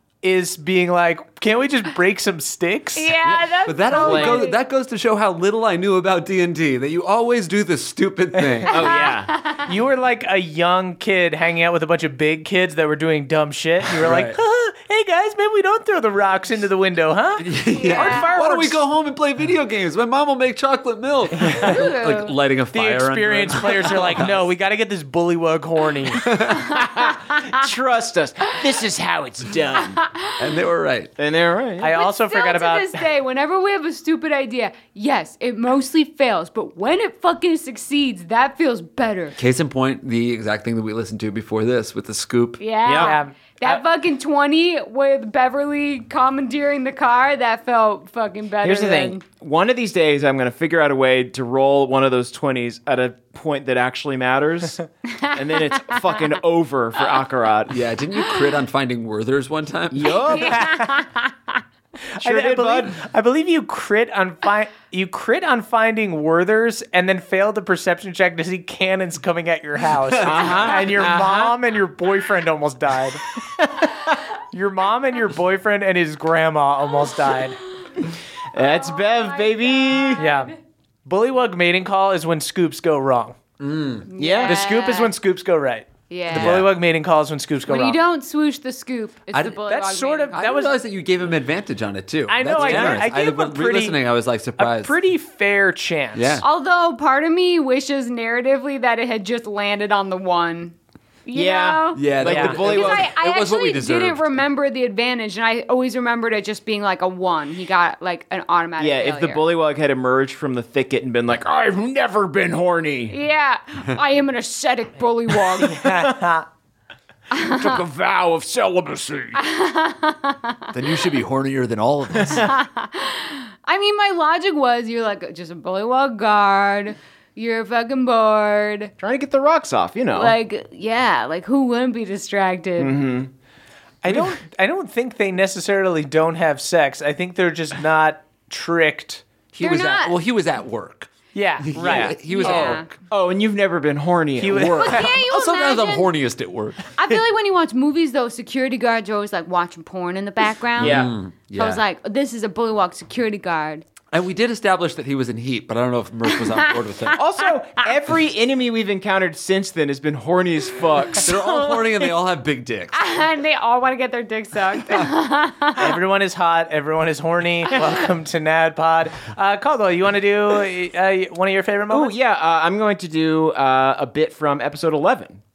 is being like, "Can we just break some sticks?" Yeah, that's But that so only funny. goes, that goes to show how little I knew about D and D. That you always do this stupid thing. Oh yeah. You were like a young kid hanging out with a bunch of big kids that were doing dumb shit. You were like, Right. "Huh, "Hey guys, maybe we don't throw the rocks into the window, huh?" yeah. Why don't we fireworks- go home and play video games? My mom will make chocolate milk. like lighting a The fire. under experienced it. players are like, "No, we got to get this bullywug horny." Trust us. This is how it's done. and they were right. And they're right. I also Still forgot to about this day, whenever we have a stupid idea, yes, it mostly fails, but when it fucking succeeds, that feels better. Case in point, the exact thing that we listened to before this with the scoop. Yeah. Yeah. That fucking 20 with Beverly commandeering the car, that felt fucking better. Here's the than- thing. One of these days, I'm going to figure out a way to roll one of those 20s at a point that actually matters. and then it's fucking over for Akarat. Yeah, didn't you crit on finding Werther's one time? Yup. sure I, I did, bud. believe, I believe you crit on fi- you crit on finding Werthers and then failed the perception check to see cannons coming at your house, Uh-huh, and your mom and your boyfriend almost died. your mom and your boyfriend and his grandma almost died. That's Bev, baby. Yeah, bullywug mating call is when scoops go wrong. Yeah. The scoop is when scoops go right. Yeah. The bullywug mating calls when scoops go when wrong. you don't swoosh the scoop, it's I the d- bullywug. that's sort meeting. of I that didn't was realize that you gave him advantage on it too. I know, That's I did. generous. I gave him a but pretty- re-listening, I was like a surprised. pretty fair chance. Yeah. Although part of me wishes narratively that it had just landed on the one. You Yeah. Know? yeah, Like that- the bullywug- Because I, I it was what we actually didn't deserved. remember the advantage, and I always remembered it just being like a one. He got like an automatic. Yeah, if the failure. bullywug had emerged from the thicket and been like, I've never been horny, Yeah, I am an ascetic bullywog. took a vow of celibacy. then you should be hornier than all of us. I mean, my logic was you're like just a bullywog guard. You're fucking bored. Trying to get the rocks off, you know. Mm-hmm. Like, yeah, like who wouldn't be distracted? Mm-hmm. I don't I don't think they necessarily don't have sex. I think they're just not tricked. He They're was not- at well, he was at work. Yeah, He, he was at Yeah. work. oh, and you've never been horny at was- work. Can't you Sometimes I'm imagine? horniest at work. I feel like when you watch movies, though, security guards are always like watching porn in the background. Yeah. So I was Mm, yeah. like, this is a bullywog security guard. And we did establish that he was in heat, but I don't know if Murph was on board with that. also, every enemy we've encountered since then has been horny as fuck. They're all horny and they all have big dicks. and they all want to get their dick sucked. everyone is hot. Everyone is horny. Welcome to NADPod. Uh, Caldwell, you want to do uh, one of your favorite Oh moments? yeah, uh, I'm going to do uh, a bit from episode 11.